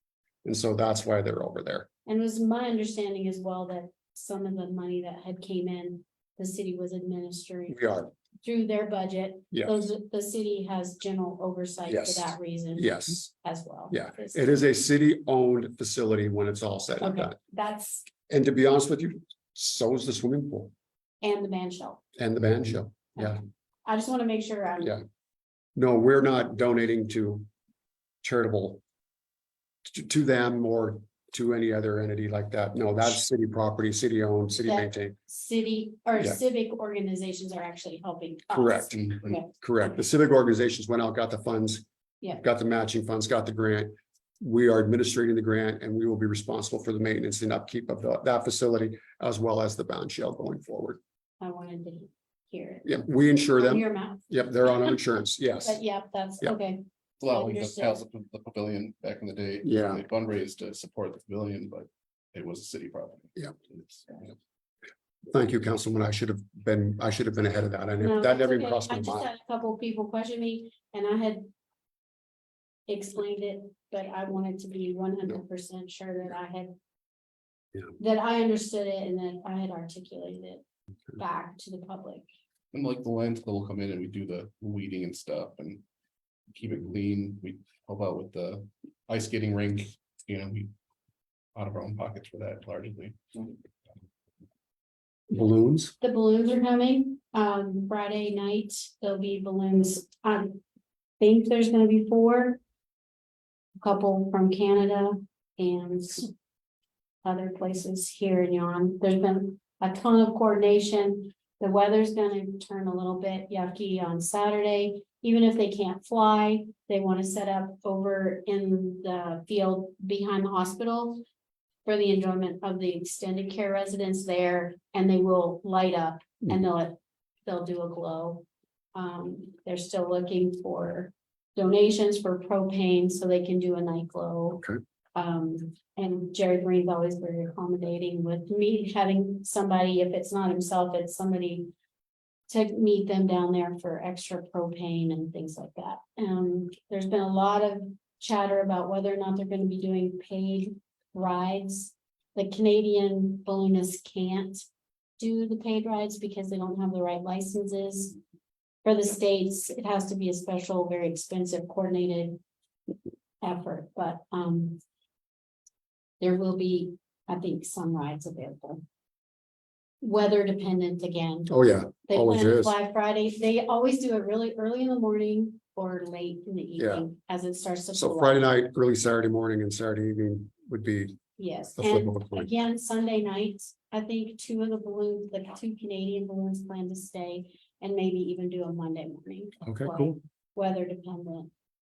And so that's why they're over there. And it was my understanding as well that some of the money that had came in, the city was administering We are, through their budget. Yeah. Those, the city has general oversight Yes. for that reason. yes, As well. Yeah, It's- it is a city-owned facility when it's all said and Okay, done. that's, And to be honest with you, so is the swimming pool and the band shell. and the band shell. Yeah. I just want to make sure um, I'm. Yeah. No, we're not donating to charitable to, to them or to any other entity like that. No, that's city property, city-owned, city-maintained. city or Yeah. civic organizations are actually helping. us. Correct. Okay, Correct. The civic organizations went out, got the funds. Yeah. Got the matching funds, got the grant. We are administrating the grant and we will be responsible for the maintenance and upkeep of the- that facility as well as the bound shell going forward. I wanted to hear it. Yep, we insure From them. Your mouth, Yep, they're on our insurance. Yes. but yeah, that's Yeah. okay. Well, we just Understood. housed the the pavilion back in the day. Yeah. They fundraised to support the pavilion, but it was a city property. Yeah. It's- Thank you, Councilman. I should have been, I should have been ahead of that. I No, never, that that's never okay. even crossed I my just mind. had a couple people question me and I had. Explained it, but I wanted to be one hundred percent sure that I had. Yeah. That I understood it and that I had articulated it back to the public. And like the Lions Club will come in and we do the weeding and stuff and keep it clean. We help out with the ice skating rink, you know, we out of our own pockets for that largely. Balloons? The balloons are coming, um, Friday night, there'll be balloons, I think there's gonna be four. a Couple from Canada and. Other places here and yon, there's been a ton of coordination, the weather's gonna turn a little bit yucky on Saturday. Even if they can't fly, they wanna set up over in the field behind the hospital for the enjoyment of the extended care residents there, and they will light up and they'll, they'll do a glow. Um, they're still looking for donations for propane so they can do a night glow. Okay. Um, and Jerry Green's always very accommodating with me having somebody, if it's not himself, it's somebody to meet them down there for extra propane and things like that. Um, there's been a lot of chatter about whether or not they're gonna be doing paid rides. The Canadian balloonists can't do the paid rides because they don't have the right licenses. For the states, it has to be a special, very expensive coordinated effort, but, um, there will be, I think, some rides available. Weather dependent again. Oh, yeah. They Always plan to is. fly Friday. They always do it really early in the morning or late in the Yeah. evening as it starts to. So cool off. Friday night, early Saturday morning and Saturday evening would be Yes, the flip and of a coin. again, Sunday night, I think two of the balloons, the two Canadian balloons plan to stay and maybe even do a Monday morning, Okay, flight, cool. weather dependent.